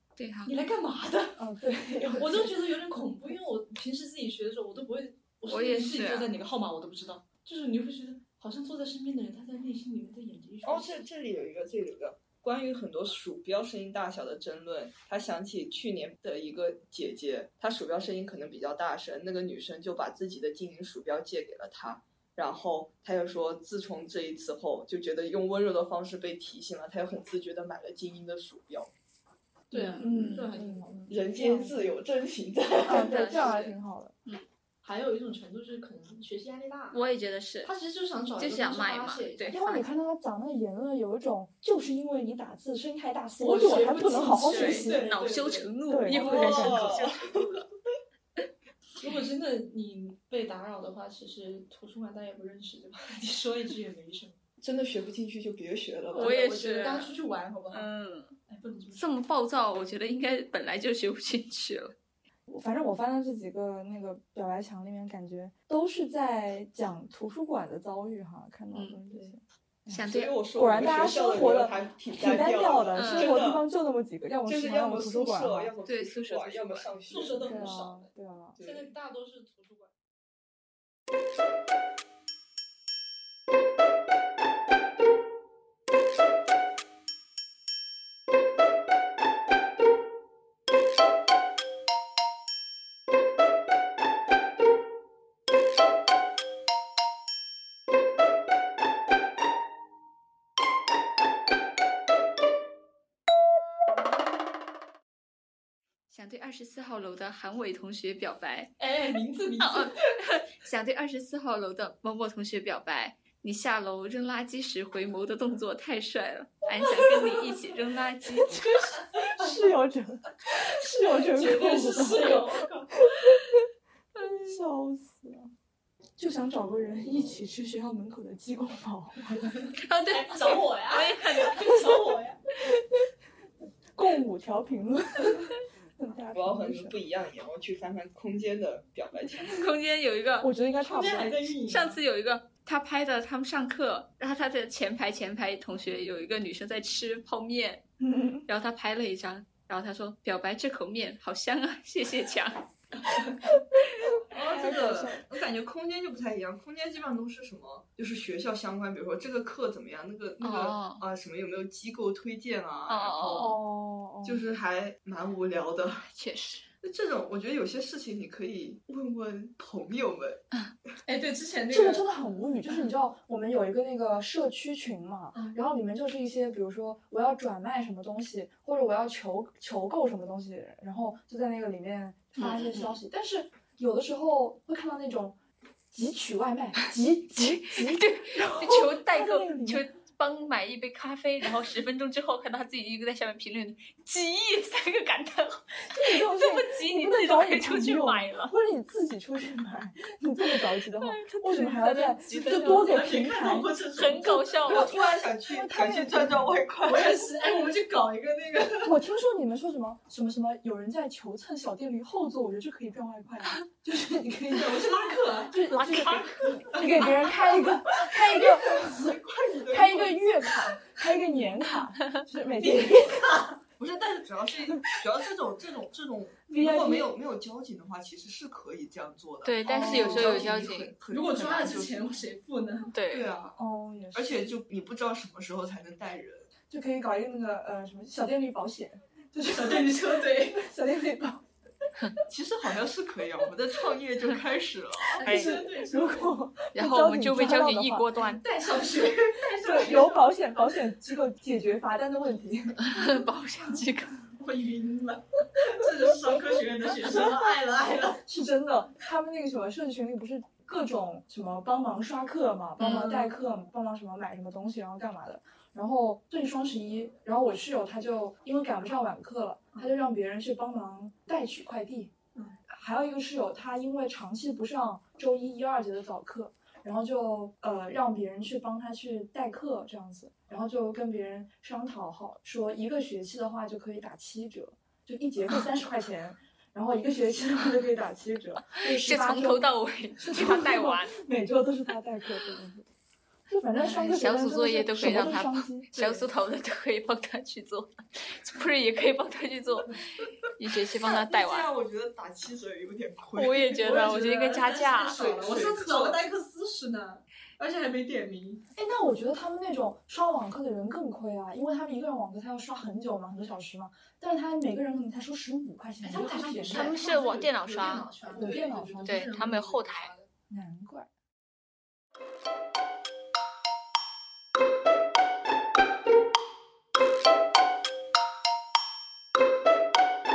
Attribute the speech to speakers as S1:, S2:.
S1: 对哈
S2: 你。来干嘛的？
S3: 嗯对，
S2: 我都觉得有点恐怖，因为我平时自己学的时候，我都不会，我
S1: 我也
S2: 甚至自己
S1: 是啊
S2: 坐在哪个号码我都不知道，就是你会觉得好像坐在身边的人，他在内心里面在演着一出戏。
S4: 哦，这这里有一个，这里有一个关于很多鼠标声音大小的争论。他想起去年的一个姐姐，她鼠标声音可能比较大声，那个女生就把自己的精灵鼠标借给了她。然后她又说，自从这一次后，就觉得用温柔的方式被提醒了，她又很自觉的买了精英的鼠标。
S2: 对啊，
S3: 嗯
S2: 这还挺
S3: 嗯
S2: 好。
S3: 嗯，
S4: 人间自有真情在。
S3: 啊
S1: 真
S3: 对，
S1: 的
S3: 这样还
S1: 是
S3: 挺好的，
S2: 还有一种程度就是可能学习压力大，
S1: 我也觉得是
S2: 他，其实就想找一个
S1: 就是想
S2: 方式
S1: 卖嘛
S2: 发泄一下
S1: 对
S3: 因为你看到他讲那个言论，有一种就是因为你打字声音太大，所
S2: 我
S3: 以我
S2: 学
S3: 才
S2: 不
S3: 不能
S2: 进
S3: 好好
S2: 去
S3: 学
S2: 对
S3: 习。
S2: 对
S1: 恼
S2: 对
S1: 羞
S2: 对
S1: 成怒，
S3: 对
S1: 一会人生恼
S4: 哦
S1: 羞成怒了。
S2: 如果真的你被打扰的话，其实图书馆大家也不认识，对吧？ 你说一句也没什么。
S4: 真的学不进去就别学了吧。
S1: 我也
S2: 觉得
S1: 是
S2: 大家出去玩，好不好？
S1: 嗯，
S2: 哎，不能这么
S1: 这
S2: 说。
S1: 么暴躁，我觉得应该本来就学不进去了。
S3: 我反正我翻到这几个那个表白墙里面，感觉都是在讲图书馆的遭遇哈，看到的
S1: 嗯
S3: 这些。
S1: 想
S4: 所以
S1: 对，
S4: 我说，
S3: 果然大家生活
S4: 的
S3: 的
S4: 还挺
S3: 挺单调
S4: 调
S3: 的，
S1: 嗯
S3: 生活地方就那么几个，要么
S4: 就
S3: 食
S4: 是
S3: 堂，要
S4: 要
S3: 么
S4: 么
S3: 图书
S4: 宿
S3: 馆哈。
S4: 舍，要么
S1: 对
S4: 图
S1: 宿
S4: 书
S1: 舍
S4: 馆，
S1: 图
S4: 要
S1: 书
S4: 么
S1: 馆
S4: 上学，
S2: 宿舍都
S3: 对
S2: 很
S3: 啊
S2: 少的，，
S3: 对啊。
S4: 对
S2: 现在大多是图书馆。
S1: 想对二十四号楼的韩伟同学表白。
S2: 哎，名字名
S1: 啊啊
S2: 字，！
S1: 想对二十四号楼的某某同学表白，你下楼扔垃圾时回眸的动作太帅了，俺想跟你一起扔垃圾。
S3: 室友真，室友真
S2: 绝对
S3: 酷
S2: 是
S3: 的
S2: 室友。
S3: 笑死了。就想找个人一起吃学校门口的鸡公煲，
S1: 啊，对，
S2: 找我呀！
S1: 我也看到。
S2: 找我呀！
S3: 共五条评论，大家
S4: 我要和
S3: 评论一下
S4: 你们不一样一样，我去翻翻空间的表白墙。
S1: 空间有一个，
S3: 我觉得应该差
S2: 中
S3: 不多
S2: 间。还在运营。
S1: 上次有一个他拍的，他们上课，然后他的前排前排同学有一个女生在吃泡面，
S3: 嗯，
S1: 然后他拍了一张，然后他说：“表白这口面好香啊，谢谢强。
S4: 哦，这个我感觉空间就不太一样，空间基本上都是什么，就是学校相关，比如说这个课怎么样，那个那个、
S1: 哦
S4: 啊什么有没有机构推荐啊，
S1: 哦
S4: 然后
S3: 哦，
S4: 就是还蛮无聊的。”
S1: 确实，
S4: 那这种我觉得有些事情你可以问问朋友们，
S2: 哎，对，之前那
S3: 这个
S2: 个
S3: 真的很无语，就是你知道我们有一个那个社区群嘛，然后里面就是一些比如说我要转卖什么东西，或者我要求求购什么东西，然后就在那个里面发一些消息，但是有的时候会看到那种急取外卖，急急急，对，然后
S1: 求代
S3: 看
S1: 购
S3: 到那个，里
S1: 求
S3: 面
S1: 帮买一杯咖啡，然后十分钟之后看到他自己一个在下面评论“急”三个感叹号，
S3: 这种
S1: 这么 急，
S3: 你
S1: 你
S3: 不
S1: 自己
S3: 能
S1: 都
S3: 找
S1: 可以
S3: 你
S1: 出去
S3: 朋友
S1: 买了。
S3: 或者你自己出去买，你这么着急的话
S1: 哎，
S3: 为什么还要
S1: 在那
S3: 在
S1: 急
S3: 就多给平
S4: 看到
S3: 台？
S4: 过这种
S1: 很搞笑啊
S4: 我突然想去
S3: 因为他
S4: 想
S3: 们
S4: 去赚赚外快。
S2: 我也是，哎，我们去搞一个那个，
S3: 我听说你们说什么什么什么，有人在求蹭小电驴后座，我觉得这可以赚外快啊，就是你可以
S2: 我去拉客，
S3: 就是就是给你给别人开一个开一个开一个月卡，开一个年卡，就是每 天
S4: 不是，但是主要是主要这种这种这种，如
S3: VIP
S4: 果没有没有交情的话，其实是可以这样做的。
S1: 对，但是有时候有交情，
S4: 很，
S2: 如果抓了
S4: 之
S2: 之
S4: 前，
S2: 前我谁付呢？
S4: 对
S1: 对，
S4: 啊，
S3: 哦也是，
S4: 而且就你不知道什么时候才能带人。
S3: 就可以搞一个那个呃什么小电驴保险，就是
S2: 小电驴车队，
S3: 小电驴保。
S4: 其实好像是可以啊，我们的创业就开始了。
S1: 哎
S2: 车队，
S3: 如果
S1: 然后我们就被
S3: 交
S1: 交
S3: 警
S1: 警一锅 端，
S2: 带上学，带上
S3: 对
S2: 学，
S3: 由保险保险机构解决罚单的问题。
S1: 保险机构。
S2: 我晕了，这就是商科学院的学生，爱了爱了。
S3: 是真的，他们那个什么社区群里不是各种什么帮忙刷课嘛，帮忙代课，帮忙什么买什么东西，然后干嘛的。然后最近双十一，然后我室友他就因为赶不上晚课了，他就让别人去帮忙代取快递。
S2: 嗯，
S3: 还有一个室友，他因为长期不上周一、一二节的早课，然后就呃让别人去帮他去代课这样子，然后就跟别人商讨好，说一个学期的话就可以打七折，就一节课三十块钱，
S2: 哦
S3: 然后一个学期的话就可以打七折，
S1: 是从头到尾给他带完，
S3: 每周都是他代课的东西。就反正上课
S1: 哎小组作业
S3: 都
S1: 都可以让他
S3: 商机，
S1: 小组讨论都可以帮他去做，Spring 也可以帮他去做，一学期帮他带
S4: 这
S1: 完。
S4: 样我觉得打七折有点 亏。
S1: 我也觉得，我觉得应该加价
S2: 太。爽了我上次找了代课四十呢，而且还没点名。
S3: 哎，那我觉得他们那种刷网课的人更亏啊，因为他们一个人网课他要刷很久嘛，很多小时嘛，但是他每个人可能才收十五块钱，
S2: 哎他们好像
S3: 也
S2: 不
S3: 是
S2: 是，
S1: 他们是往电脑刷
S3: 有电脑刷
S1: 对他们有后台。
S3: 难怪。